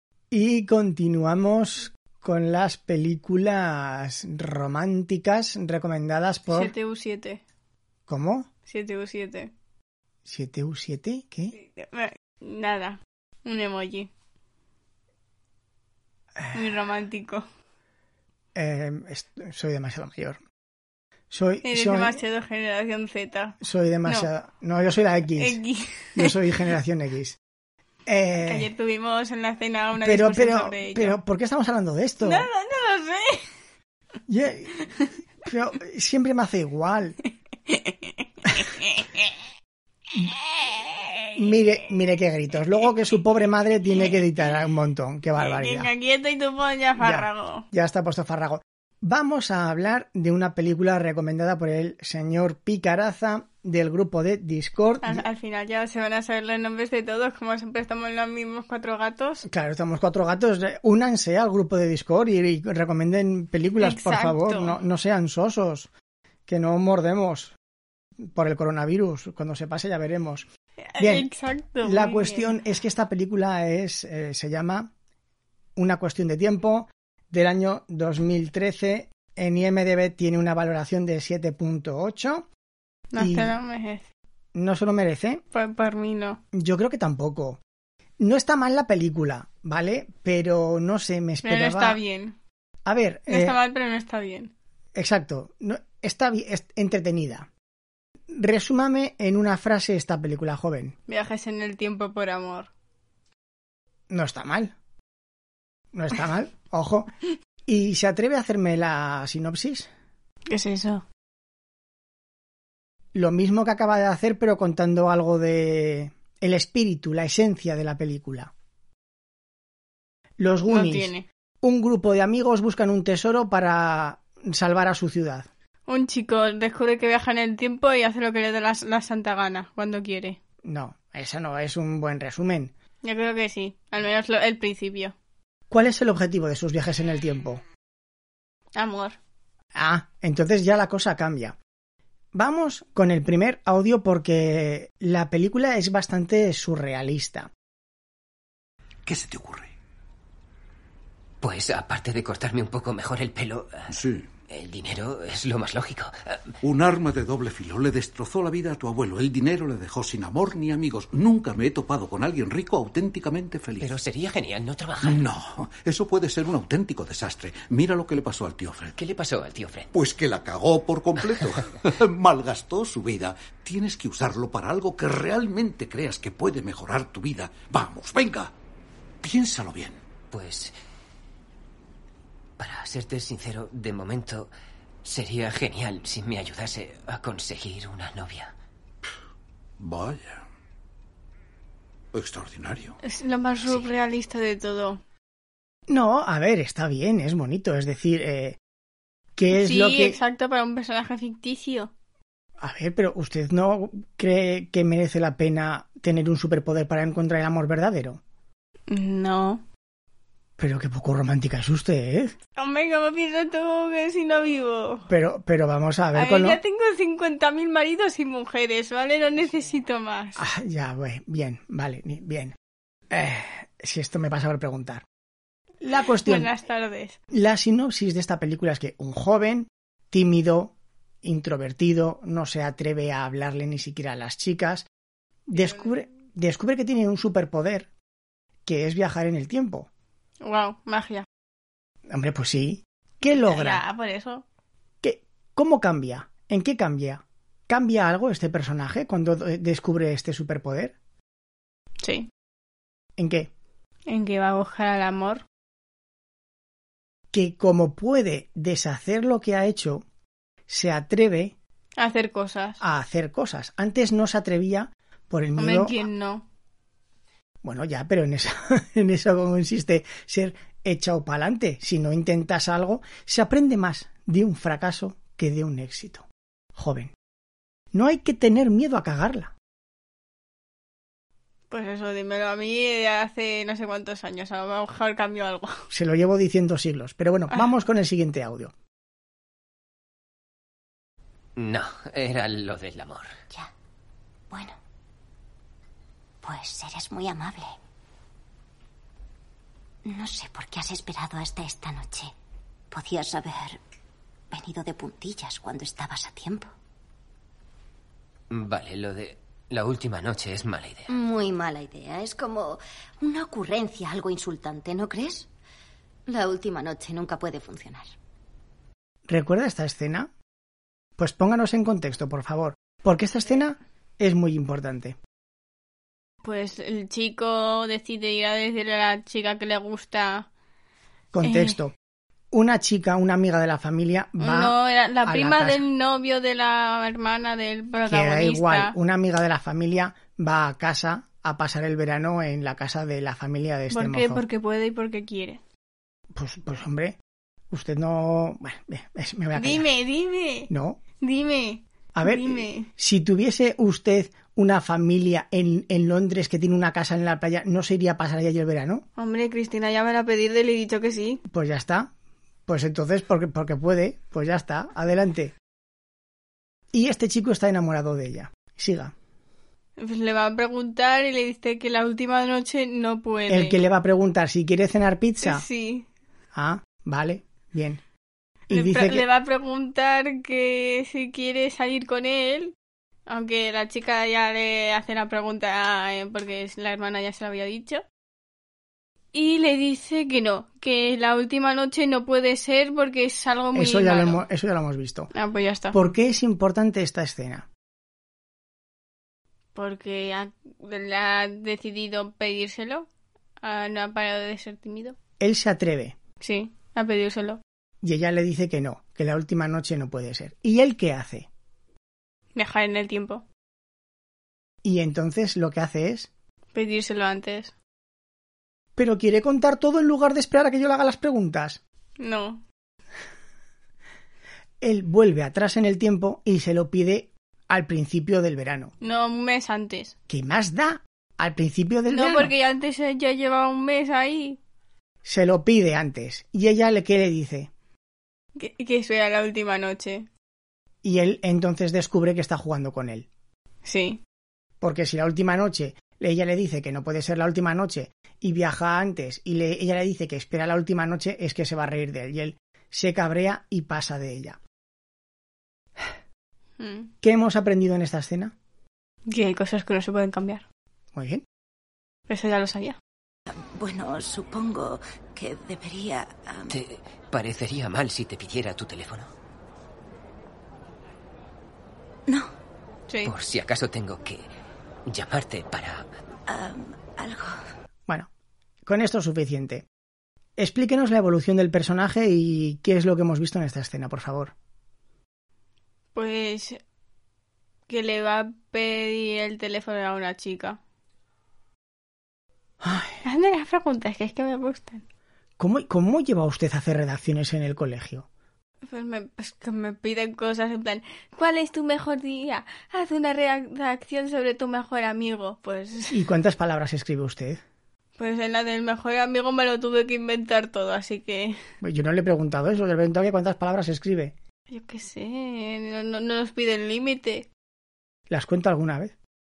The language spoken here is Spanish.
y continuamos con las películas románticas recomendadas por... 7U7. ¿Cómo? 7U7. ¿7U7? ¿Qué? Nada. Un emoji. Muy romántico. Eh, est- soy demasiado mayor. Soy, Eres soy, demasiado generación Z. soy demasiado... No. yo soy la Eh, X. X. Yo soy generación X. Eh, Ayer tuvimos en la cena una pero, discusión pero, sobre ello. pero, ¿por qué estamos hablando de esto? Nada, no lo sé. Yo- pero siempre me hace igual. Mire, mire qué gritos. Luego que su pobre madre tiene que editar un montón. Qué barbaridad. Venga, quieto y tú pon ya fárrago. Ya está puesto farrago. Vamos a hablar de una película recomendada por el señor Picaraza del grupo de Discord. Al, al final ya se van a saber los nombres de todos, como siempre estamos los mismos cuatro gatos. Claro, estamos cuatro gatos. eh, Únanse al grupo de Discord y, y recomienden películas, por Exacto. favor. No, no sean sosos. Que no mordemos por el coronavirus. Cuando se pase ya veremos. Bien, Exacto. muy La bien. cuestión es que esta película es, eh, se llama Una cuestión de tiempo del año 2013. En IMDB tiene una valoración de 7.8. No, y- te lo mereces. No se lo merece, Por, por mí no. Yo creo que tampoco. No está mal la película, ¿vale? Pero no sé, me Pero esperaba. no está bien. A ver, No eh, está mal, pero no está bien. exacto. No, está bi- es entretenida. Resúmame en una frase esta película, joven. Viajes en el tiempo por amor. No está mal. No está mal, ojo. ¿Y se atreve a hacerme la sinopsis? ¿Qué es eso? Lo mismo que acaba de hacer, pero contando algo de el espíritu, la esencia de la película. Los No Goonies. tiene. un grupo de amigos buscan un tesoro para salvar a su ciudad. Un chico descubre que viaja en el tiempo y hace lo que le da la, la santa gana, cuando quiere. No, eso no es un buen resumen. Yo creo que sí. Al menos lo- el principio. ¿Cuál es el objetivo de sus viajes en el tiempo? Amor. Ah, entonces ya la cosa cambia. Vamos con el primer audio porque la película es bastante surrealista. ¿Qué se te ocurre? Pues aparte de cortarme un poco mejor el pelo, eh, Sí. el dinero es lo más lógico. Un arma de doble filo le destrozó la vida a tu abuelo. El dinero le dejó sin amor ni amigos. Nunca me he topado con alguien rico auténticamente feliz. Pero sería genial no Mm. trabajar. No, eso puede ser un auténtico desastre. Mira lo que le pasó al tío Fred. ¿Qué le pasó al tío Fred? Pues que la cagó por completo. Malgastó su vida. Tienes que usarlo para algo que realmente creas que puede mejorar tu vida. Vamos, venga. Piénsalo bien. Pues... Para serte sincero, de momento sería genial si me ayudase a conseguir una novia. Vaya. Extraordinario. Es lo más surrealista de todo. No, a ver, está bien, es bonito, es decir, eh, ¿qué es sí, lo que... exacto, para un personaje ficticio. A ver, pero ¿usted no cree que merece la pena tener un superpoder para encontrar el amor verdadero? No. Pero qué poco romántica es usted, ¿eh? Hombre, ¿cómo piensas tú que si no vivo? Pero, pero vamos a A ver ver, con lo... ya tengo 50.000 maridos y mujeres, ¿vale? No necesito más. Ah, ya, güey, bien, vale, ni- bien. Eh, si esto me pasa por preguntar. La cuestión, Buenas tardes. la sinopsis de esta película es que un joven, tímido, introvertido, no se atreve a hablarle ni siquiera a las chicas, descubre, descubre que tiene un superpoder, que es viajar en el tiempo. Wow, magia. Hombre, pues sí. ¿Qué logra? Ya, por eso. ¿Qué- ¿Cómo cambia? ¿En qué cambia? ¿Cambia algo este personaje cuando eh, descubre este superpoder? Sí. ¿En qué? En que va a buscar al amor. que como puede deshacer lo que ha hecho, se atreve A hacer cosas. a hacer cosas. Antes no se atrevía por el Hombre, miedo. ¿quién no? Bueno, ya, pero en eso, en eso consiste ser echado para adelante. Si no intentas algo, se aprende más de un fracaso que de un éxito. Joven, no hay que tener miedo a cagarla. Pues eso, dímelo a mí de hace no sé cuántos años. A lo mejor cambió algo. Se lo llevo diciendo siglos. Pero bueno, Ah. vamos con el siguiente audio. No, era lo del amor. Ya. Bueno. Pues eres muy amable. No sé por qué has esperado hasta esta noche. Podías haber venido de puntillas cuando estabas a tiempo. Vale, lo de la última noche es mala idea. Muy mala idea. Es como una ocurrencia, algo insultante, ¿no crees? La última noche nunca puede funcionar. ¿Recuerda esta escena? Pues pónganos en contexto, por favor, porque esta escena es muy importante. Pues el chico decide ir a decirle a la chica que le gusta. Contexto. Una chica, una amiga de la familia, va Eh. no, era a la la prima casa. del novio de la hermana del que da protagonista. igual, una amiga de la familia va a casa a pasar el verano en la casa de la familia de este ¿Por qué? mozo. Porque puede y porque quiere. Pues, pues hombre, usted no. Bueno, ve, ves, me voy a callar. Dime, dime, No. dime. A ver, eh. Dime. si tuviese usted una familia en, en Londres que tiene una casa en la playa, ¿no se iría a pasar allí el verano? Hombre, Cristina ya me la pedirle y le he dicho que sí. Pues ya está. Pues entonces, porque, porque puede, pues ya está. Adelante. Y este chico está enamorado de ella. Siga. Pues le va a preguntar y le dice que la última noche no puede. El que le va a preguntar si quiere cenar pizza. Sí. Ah, vale, bien. Y Le, pre- dice que... le va a preguntar que si quiere salir con él. Aunque la chica ya le hace la pregunta eh, porque es- la hermana ya se lo había dicho. Y le dice que no, que la última noche no puede ser porque es algo muy eso, ya lo malo. hemos, eso ya lo hemos visto. Ah, pues ya está. ¿Por qué es importante esta escena? Porque ha, le ha decidido pedírselo. Ah, no ha parado de ser tímido. Él se atreve Sí, a pedírselo. y ella le dice que no, que la última noche no puede ser. ¿Y él qué hace? Viajar en el tiempo. Y entonces lo que hace es... Pedírselo antes. Pero quiere contar todo en lugar de esperar a que yo le haga las preguntas. No. Él vuelve atrás en el tiempo y se lo pide al principio del verano. No, un mes antes. ¿Qué más da? Al principio del No, verano. porque ya antes eh, ya llevaba un mes ahí. Se lo pide antes. ¿Y ella le qué le dice? Que, que eso era la última noche. Y él entonces descubre que está jugando con él. Sí. Porque si la última noche ella le dice que no puede ser la última noche y viaja antes y le- ella le dice que espera la última noche, es que se va a reír de él. Y él se cabrea y pasa de ella. Mm. ¿Qué hemos aprendido en esta escena? Que hay cosas que no se pueden cambiar. Muy bien. Eso ya lo sabía. Bueno, supongo que debería... am, Te parecería mal si te pidiera tu teléfono. no, Sí. Por si acaso tengo que llamarte para... am, algo. Bueno, con esto es suficiente. Explíquenos la evolución del personaje y qué es lo que hemos visto en esta escena, por favor. Pues que le va a pedir el teléfono a una chica. Ay, Hazme las preguntas, que es que me gustan. ¿cómo, ¿Cómo lleva usted a hacer redacciones en el colegio? Pues, me, pues que me piden cosas en plan, ¿cuál es tu mejor día? Haz una redacción sobre tu mejor amigo. Pues, ¿Y cuántas palabras escribe usted? pues en la del mejor amigo me lo tuve que inventar todo, así que... Yo no le he preguntado eso, le he preguntado que cuántas palabras escribe. Yo qué sé, no, no, no nos piden límite. ¿Las cuento alguna vez?